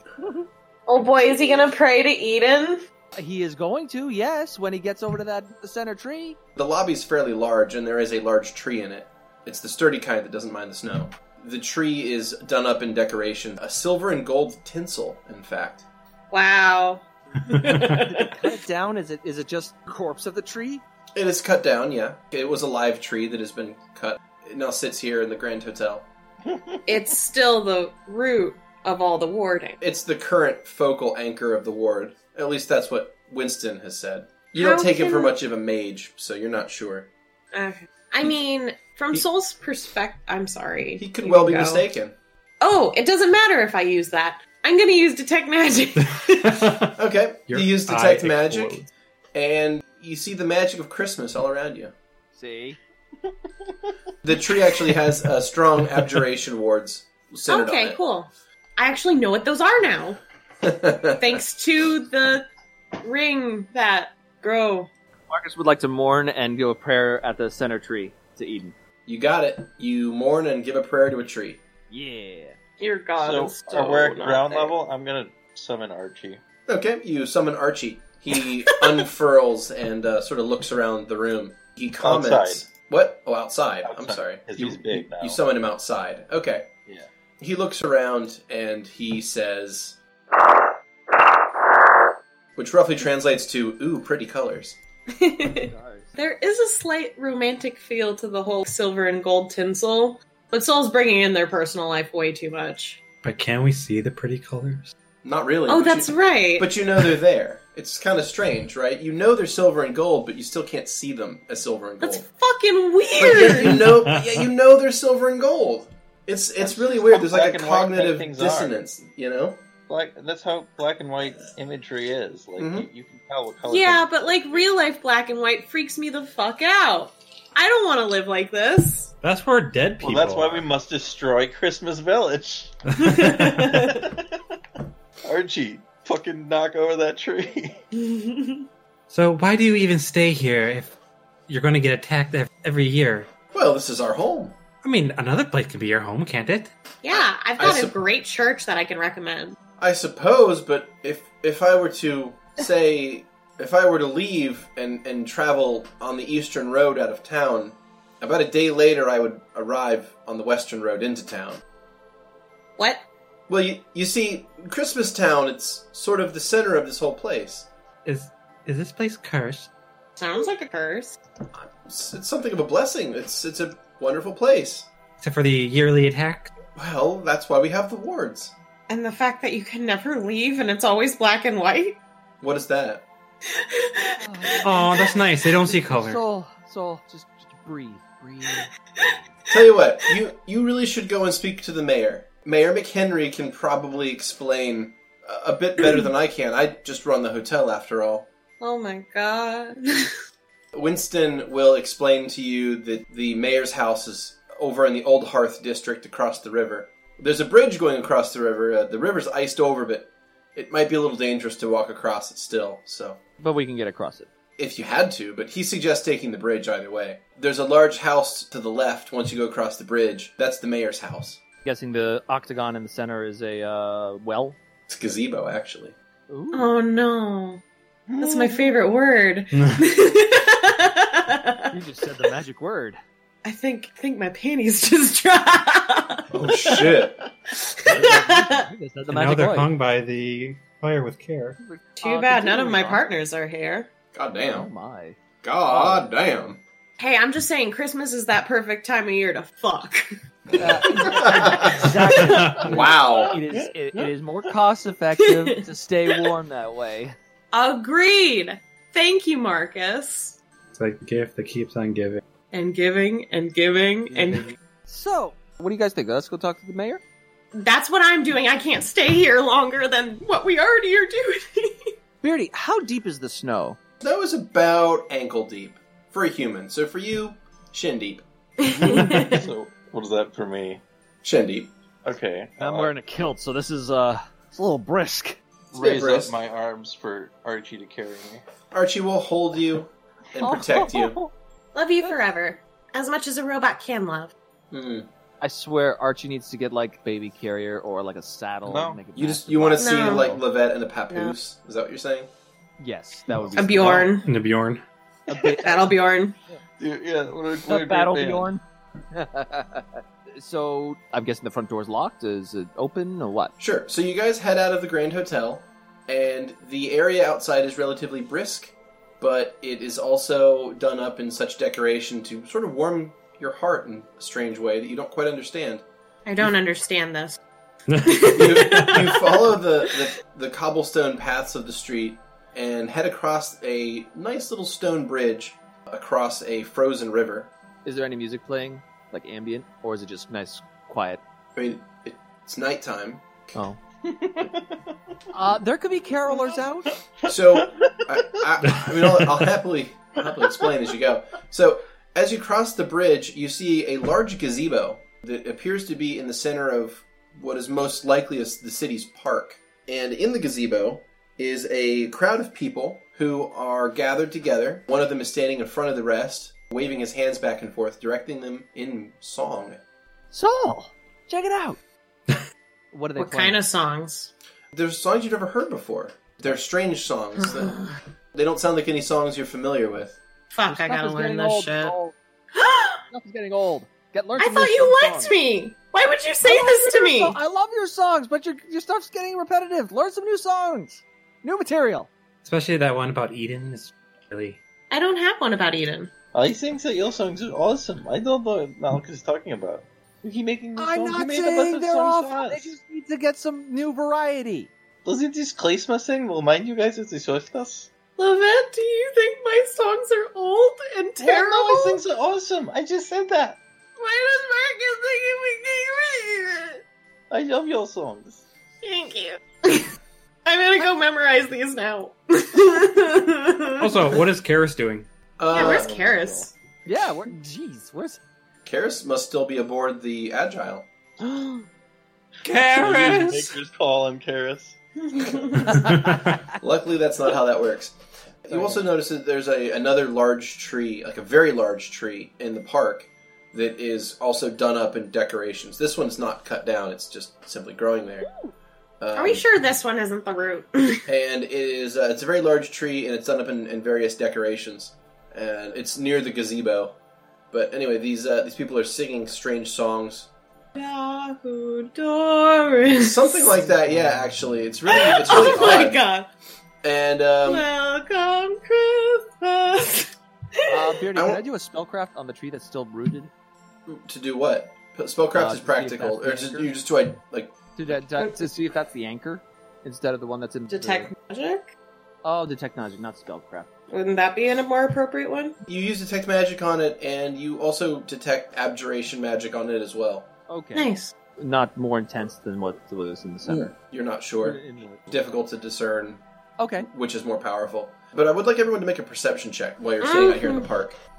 oh boy, is he gonna pray to Eden? He is going to, yes, when he gets over to that center tree. The lobby's fairly large, and there is a large tree in it. It's the sturdy kind that doesn't mind the snow. The tree is done up in decoration, a silver and gold tinsel, in fact. Wow. Cut it down. Is it? Is it just corpse of the tree? It is cut down, yeah. It was a live tree that has been cut. It now sits here in the Grand Hotel. It's still the root of all the warding. It's the current focal anchor of the ward. At least that's what Winston has said. You don't How take him for can- much of a mage, so you're not sure. Okay. I mean, from He- Soul's perspective, I'm sorry. He could You well be go. mistaken. Oh, it doesn't matter if I use that. I'm going to use detect magic. Okay, Your you use eye detect magic, explodes. and you see the magic of Christmas all around you. See, The tree actually has uh, strong abjuration wards centered okay, cool. I actually know what those are now, on it. thanks to the ring that grow. Marcus would like to mourn and give a prayer at the center tree to Eden. you got it. You mourn and give a prayer to a tree. Yeah. Your god. so, is uh, we're at not ground there. level. I'm gonna summon Archie. Okay, you summon Archie. He unfurls and uh, sort of looks around the room. He comments. Outside. What? Oh, outside. I'm Outside, sorry. 'cause You- he's big now. You summon him outside. Okay. Yeah. He looks around and he says, which roughly translates to "Ooh, pretty colors." There is a slight romantic feel to the whole silver and gold tinsel, but Soul's bringing in their personal life way too much. but can we see the pretty colors? Not really. Oh, but that's you, right. But you know they're there. It's kind of strange, right? You know they're silver and gold, but you still can't see them as silver and that's gold. fucking But yet you weird. know, yeah, you know they're silver and gold. It's it's really weird. There's like a Black and white cognitive things are. dissonance, you know. Black. That's how black and white imagery is. Like Mhm. you, you can tell what color. yeah, but like real life black and white freaks me the fuck out. I don't want to live like this. That's where dead Well, people. that's why we must destroy Christmas Village. Archie, fucking knock over that tree. So why do you even stay here if you're going to get attacked ev- every year? Well, this is our home. I mean, another place could be your home, can't it? Yeah, I've I got a sup- great church that I can recommend. I suppose, but if if I were to say if I were to leave and and travel on the eastern road out of town, about a day later I would arrive on the western road into town. What? Well, you, you see, Christmas Town, it's sort of the center of this whole place. Is is this place cursed? Sounds like a curse. It's, it's something of a blessing. It's it's a wonderful place. Except for the yearly attack? Well, that's why we have the wards. And the fact that you can never leave and it's always black and white. What is that? Oh, that's nice. They don't see color. Soul, soul, just, just breathe, breathe. Tell you what, you you really should go and speak to the mayor. Mayor McHenry can probably explain a, a bit better than I can. I just run the hotel after all. Oh my god. Winston will explain to you that the mayor's house is over in the Old Hearth district across the river. There's a bridge going across the river. Uh, the river's iced over, but it might be a little dangerous to walk across it still. So But we can get across it. if you had to, but he suggests taking the bridge either way. There's a large house to the left once you go across the bridge. That's the mayor's house. Guessing the octagon in the center is a uh, well. It's gazebo, actually. Ooh. oh no. That's my favorite word. You I just said the magic word. think I think my panties just dropped. Oh shit! You just said the And now magic they're word. hung by the fire with care. Too Uh, bad none of continuing my on. partners are here. God Oh damn! my. God damn! Hey, I'm just saying Christmas is that perfect time of year to fuck. Exactly. wow! Uh, it is it, it is more cost effective to stay warm that way. Agreed. Thank you, Marcus. It's like a gift that keeps on giving. And giving and giving and So, what do you guys think? Let's go talk to the mayor. that's what I'm doing. I can't stay here longer than what we already are doing. Beardy, how deep is the snow? That was about ankle deep for a human. So for you, shin deep. so, what is that for me? Shin deep. Okay. I'm uh, wearing a kilt, so this is uh, it's a little brisk. raise Wrist. up my arms for Archie to carry me. Archie will hold you and protect you. love you forever. As much as a robot can love. Mm. I swear, Archie needs to get like baby carrier or like a saddle. No. and make it You just massive. you want to see No. like Levette and the Papoose? Is that what you're saying? yes, that would be A Bjorn. And the Bjorn. Battle Bjorn. Yeah, yeah what a, what a The great battle band. Bjorn. so I'm guessing the front door's locked. Is it open or what? Sure. So you guys head out of the Grand Hotel, and the area outside is relatively brisk, but it is also done up in such decoration to sort of warm your heart in a strange way that you don't quite understand. I don't understand this. you, you follow the, the, the cobblestone paths of the street and head across a nice little stone bridge across a frozen river. Is there any music playing, like ambient, or is it just nice, quiet? I mean, it, it's nighttime. Oh. uh, there could be carolers out. So, I, I, I mean, I'll, I'll happily, I'll happily explain as you go. So, as you cross the bridge, you see a large gazebo that appears to be in the center of what is most likely is the city's park. And in the gazebo is a crowd of people who are gathered together. One of them is standing in front of the rest, waving his hands back and forth, directing them in song. Saul, check it out. what are they What playing? kind of songs? There's songs you've never heard before. They're strange songs. that- they don't sound like any songs you're familiar with. Fuck, I Stuff gotta is learn getting this old, shit. Saul. I Stuff is getting old. Get learn. some thought new you songs. liked me. Why would you say I love this to your me? so- I love your songs, but your your stuff's getting repetitive. Learn some new songs, new material. Especially that one about Eden is really I don't have one about Eden. I think the Yale songs are awesome. I don't know what Malik is talking about. You keep making new I'm songs. You not made a bunch saying of they're songs awful. for They us. just need to get some new variety. Doesn't this Christmas thing remind you guys of the Swiftness? Lavette, do you think my songs are old and Terrible. terrible? No, these things are awesome. I just said that. Why does Marcus think I love your songs. Thank you. I'm gonna go memorize these now. Also, what is Karis doing? Uh, yeah, where's Karis? Hmm. Yeah, where, jeez, where's Karis must still be aboard the Agile. Uh, Karis! Maker's call on Karis. Luckily, that's not how that works. You also notice that there's a another large tree, like a very large tree, in the park that is also done up in decorations. This one's not cut down; it's just simply growing there. Um, Are we sure this one isn't the root? And it is uh, it's a very large tree, and it's done up in, in various decorations, and it's near the gazebo. But anyway, these uh, these people are singing strange songs, Yahoo Doris. something like that. Yeah, actually, it's really it's really oh my odd. god. And um, Welcome Christmas. Uh, Beardy, I can won't- I do a spellcraft on the tree that's still rooted? to do what? P- Spellcraft Uh, is to see if practical, that's or the just, anchor. you just do I like To, de- de- to see if that's the anchor instead of the one that's in the- Detect magic? Oh, detect magic, not spellcraft. Wouldn't that be a more appropriate one? You use detect magic on it, and you also detect abjuration magic on it as well. Okay. Nice. Not more intense than what was in the center. You're not sure. In the- Difficult to discern Okay, which is more powerful. But I would like everyone to make a perception check while you're sitting out here in the park.